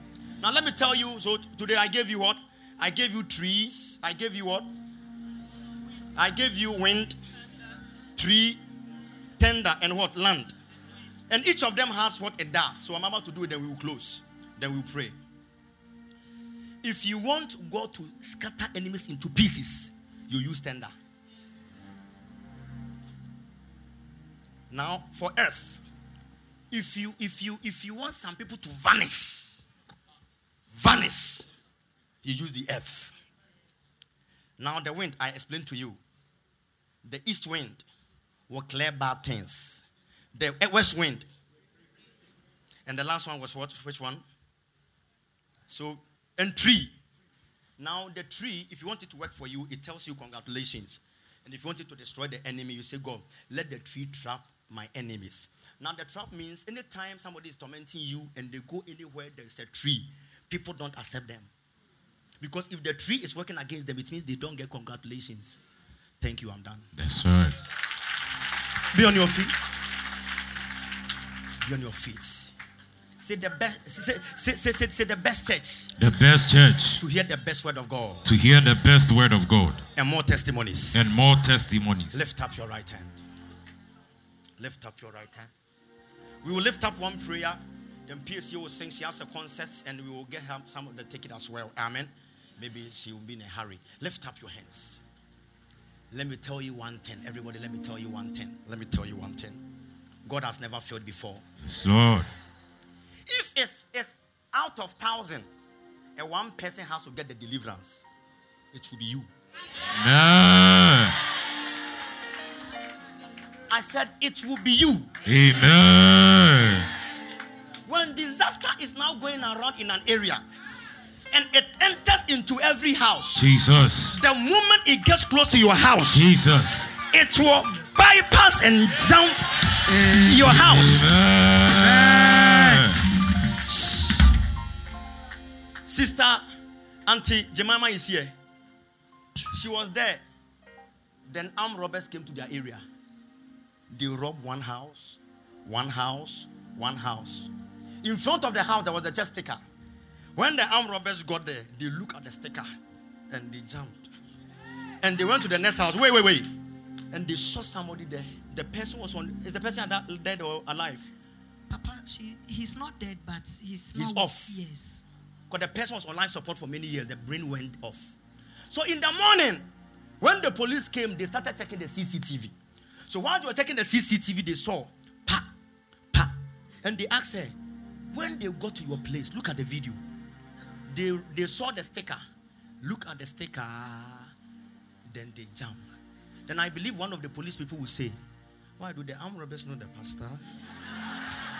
Now let me tell you. So today I gave you what? I gave you trees. I gave you what? I gave you wind, tree, tender, and what? Land. And each of them has what it does. So I'm about to do it, then we will close. Then we'll pray. If you want God to scatter enemies into pieces, you use tender. Now, for earth, if you if you if you want some people to vanish vanish you use the earth now the wind i explained to you the east wind will clear bad things the west wind and the last one was what which one so and tree now the tree if you want it to work for you it tells you congratulations and if you want it to destroy the enemy you say god let the tree trap my enemies now the trap means anytime somebody is tormenting you and they go anywhere there's a tree people don't accept them because if the tree is working against them it means they don't get congratulations thank you i'm done That's right. be on your feet. Be on your feet. Say the best. Say, say, say, say, say the best church The best church to hear the best word of God to hear the best word of God and more testimonies. and more testimonies. Lift up your right hand. Lift up your right hand. We will lift up one prayer. Then PSC will sing. She has a concert, and we will get her some of the ticket as well. Amen. Maybe she will be in a hurry. Lift up your hands. Let me tell you one thing. Everybody, let me tell you one thing. Let me tell you one thing. God has never failed before. Yes, Lord. If it's, it's out of thousand, and one person has to get the deliverance, it will be you. Amen. I said, it will be you. Amen. When disaster is now going around in an area, and it enters into every house, Jesus. the moment it gets close to your house, Jesus. it will bypass and jump your house. Amen. Sister Auntie Jemima is here. She was there. Then armed robbers came to their area. They robbed one house, one house, one house. In front of the house, there was a church sticker. When the armed robbers got there, they looked at the sticker and they jumped. And they went to the next house. Wait, wait, wait. And they saw somebody there. The person was on. Is the person ada- dead or alive? Papa, she, he's not dead, but he's He's not, off. Yes. because the person was on life support for many years. The brain went off. So in the morning, when the police came, they started checking the CCTV. So while they were checking the CCTV, they saw pa, pa, and they asked her, when they got to your place, look at the video. They they saw the sticker. Look at the sticker. Then they jump. Then I believe one of the police people will say, why do the armed robbers know the pastor?